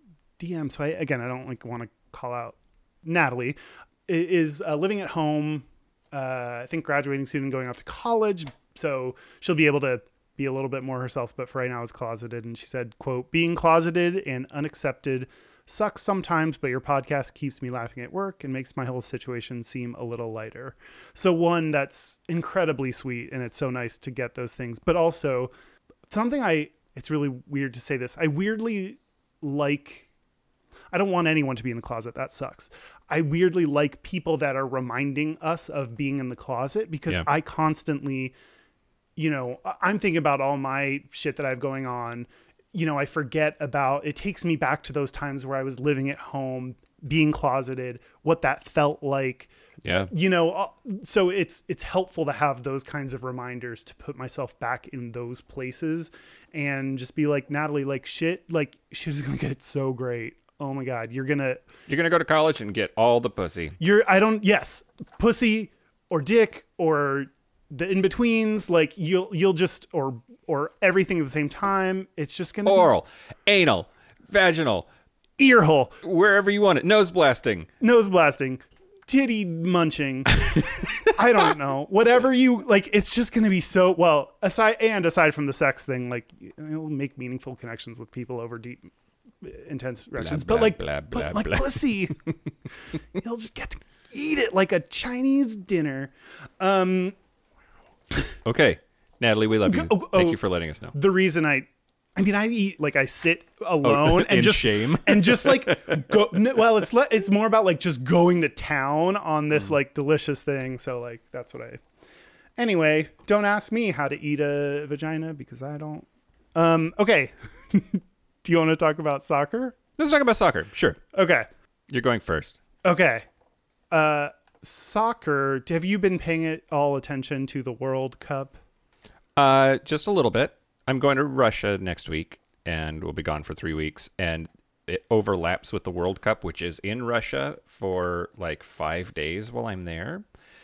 DM, so I again I don't like want to call out Natalie i- is uh, living at home. Uh, I think graduating soon and going off to college, so she'll be able to be a little bit more herself. But for right now, is closeted, and she said, "quote Being closeted and unaccepted sucks sometimes, but your podcast keeps me laughing at work and makes my whole situation seem a little lighter." So one that's incredibly sweet, and it's so nice to get those things, but also something I it's really weird to say this. I weirdly like I don't want anyone to be in the closet. That sucks. I weirdly like people that are reminding us of being in the closet because Yeah. I constantly, you know, I- I'm thinking about all my shit that I have going on. You know, I forget about it takes me back to those times where I was living at home, being closeted, what that felt like Yeah. you know uh, so it's it's helpful to have those kinds of reminders to put myself back in those places and just be like natalie like shit like shit is gonna get so great oh my god you're gonna You're going to go to college and get all the pussy. you're i don't yes pussy or dick or the in-betweens like you'll you'll just or or everything at the same time it's just gonna Oral, anal, vaginal, be ear hole wherever you want it. Nose blasting. nose blasting, titty munching. I don't know. Whatever you like, it's just going to be so well. Aside and aside from the sex thing, like it'll make meaningful connections with people over deep, intense erections. but blah, like, blah, but blah, like blah. pussy, you'll just get to eat it like a Chinese dinner. Okay. Natalie, we love you. Oh, oh. Thank you for letting us know. the reason I, I mean, I eat like I sit alone and Oh, in just shame? and just like go. n- Well, it's le- it's more about like just going to town on Hmm. this like delicious thing. So like that's what I. Anyway, don't ask me how to eat a vagina because I don't. Um. Okay. Do you want to talk about soccer? Let's talk about soccer. Sure. Okay. You're going first. Okay. Uh, soccer. Have you been paying it all attention to the World Cup? Uh, just a little bit. I'm going to Russia next week, and we'll be gone for three weeks. And it overlaps with the World Cup, which is in Russia for like five days while I'm there.